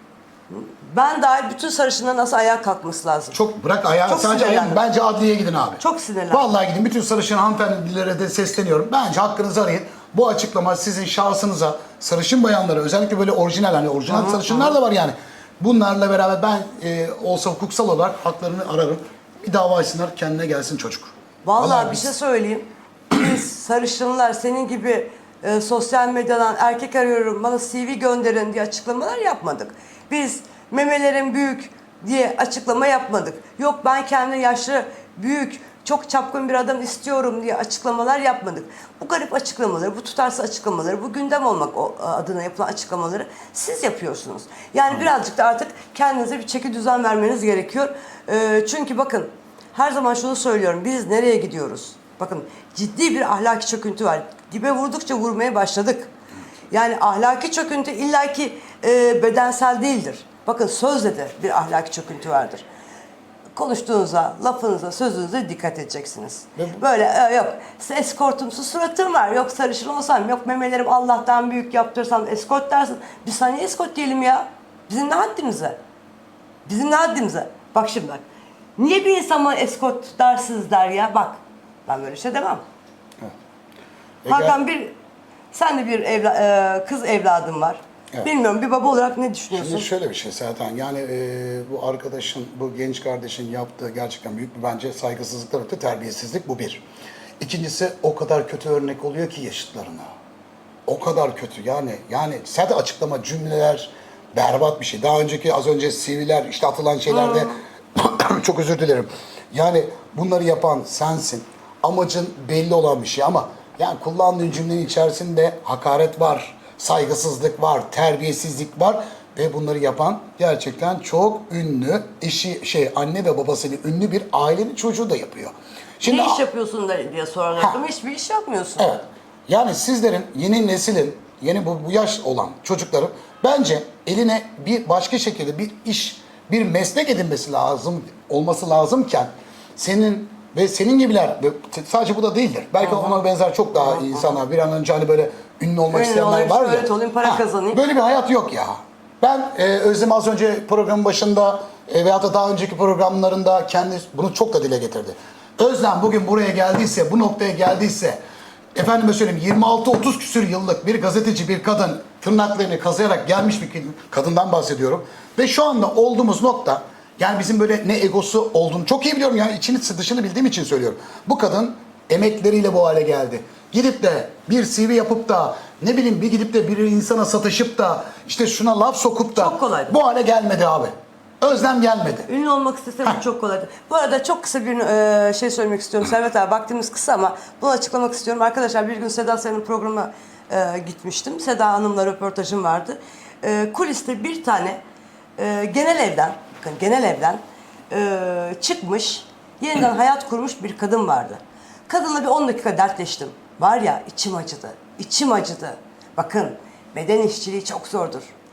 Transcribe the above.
ben dahil bütün sarışınlar nasıl ayağa kalkması lazım. Çok bırak ayağı Çok sadece sinirlendim. bence adliyeye gidin abi. Çok sinirlendim. Vallahi gidin bütün sarışın hanımefendilere de sesleniyorum. Bence hakkınızı arayın. Bu açıklama sizin şahsınıza, sarışın bayanlara özellikle böyle orijinal hani orijinal sarışınlar da var yani. Bunlarla beraber ben e, olsa hukuksal olarak haklarını ararım. Bir dava açsınlar kendine gelsin çocuk. Vallahi bir biz- şey söyleyeyim. Biz sarışınlar senin gibi e, sosyal medyadan erkek arıyorum bana CV gönderin diye açıklamalar yapmadık. Biz memelerim büyük diye açıklama yapmadık. Yok ben kendi yaşlı, büyük, çok çapkın bir adam istiyorum diye açıklamalar yapmadık. Bu garip açıklamaları, bu tutarsız açıklamaları, bu gündem olmak o- adına yapılan açıklamaları siz yapıyorsunuz. Yani birazcık da artık kendinize bir çeki düzen vermeniz gerekiyor. E, çünkü bakın her zaman şunu söylüyorum. Biz nereye gidiyoruz? Bakın ciddi bir ahlaki çöküntü var. Dibe vurdukça vurmaya başladık. Yani ahlaki çöküntü illaki e, bedensel değildir. Bakın sözle de bir ahlaki çöküntü vardır. Konuştuğunuza, lafınıza, sözünüze dikkat edeceksiniz. Böyle e, yok eskortumsu suratım var, yok sarışın olsam, yok memelerim Allah'tan büyük yaptırsam eskort dersin. Biz sana niye eskort diyelim ya? Bizim ne haddimize? Bizim ne haddimize? Bak şimdi bak. Niye bir insan bana eskort dersiniz der ya? Bak. Ben böyle şey demem. Hakan bir sen de bir evla, e, kız evladın var. Evet. Bilmiyorum bir baba olarak ne düşünüyorsun? Şimdi şöyle bir şey zaten yani e, bu arkadaşın, bu genç kardeşin yaptığı gerçekten büyük bir bence saygısızlıklar öte terbiyesizlik bu bir. İkincisi o kadar kötü örnek oluyor ki yaşıtlarına. O kadar kötü yani yani sadece açıklama cümleler berbat bir şey. Daha önceki az önce CV'ler işte atılan şeylerde çok özür dilerim. Yani bunları yapan sensin. Amacın belli olan bir şey ama yani kullandığın cümlenin içerisinde hakaret var, saygısızlık var, terbiyesizlik var ve bunları yapan gerçekten çok ünlü, eşi şey anne ve babasıyla ünlü bir ailenin çocuğu da yapıyor. Şimdi ne iş yapıyorsun da diye ama hiçbir iş yapmıyorsun. Evet. Yani sizlerin yeni neslin, yeni bu, bu yaş olan çocukların bence eline bir başka şekilde bir iş, bir meslek edinmesi lazım, olması lazımken senin ve senin gibiler ve sadece bu da değildir. Belki ona benzer çok daha insanlar bir an önce hani böyle ünlü olmak Ünlü isteyenler olayım, var ya. şöhret olayım, para kazanayım. Böyle bir hayat yok ya. Ben e, Özlem az önce programın başında e, veyahut da daha önceki programlarında kendi bunu çok da dile getirdi. Özlem bugün buraya geldiyse, bu noktaya geldiyse efendime söyleyeyim 26-30 küsür yıllık bir gazeteci bir kadın tırnaklarını kazıyarak gelmiş bir kadın- kadından bahsediyorum. Ve şu anda olduğumuz nokta yani bizim böyle ne egosu olduğunu çok iyi biliyorum yani içini dışını bildiğim için söylüyorum. Bu kadın emekleriyle bu hale geldi. Gidip de bir CV yapıp da ne bileyim bir gidip de bir insana satışıp da işte şuna laf sokup da Çok kolaydı. bu hale gelmedi abi. Özlem gelmedi. Ünlü olmak istesem çok kolaydı. Bu arada çok kısa bir e, şey söylemek istiyorum. Servet abi vaktimiz kısa ama bunu açıklamak istiyorum. Arkadaşlar bir gün Seda Sayan'ın programına e, gitmiştim. Seda Hanım'la röportajım vardı. E, kuliste bir tane e, genel evden, bakın genel evden e, çıkmış, yeniden hayat kurmuş bir kadın vardı. Kadınla bir 10 dakika dertleştim. Var ya içim acıdı, içim acıdı. Bakın beden işçiliği çok zordur.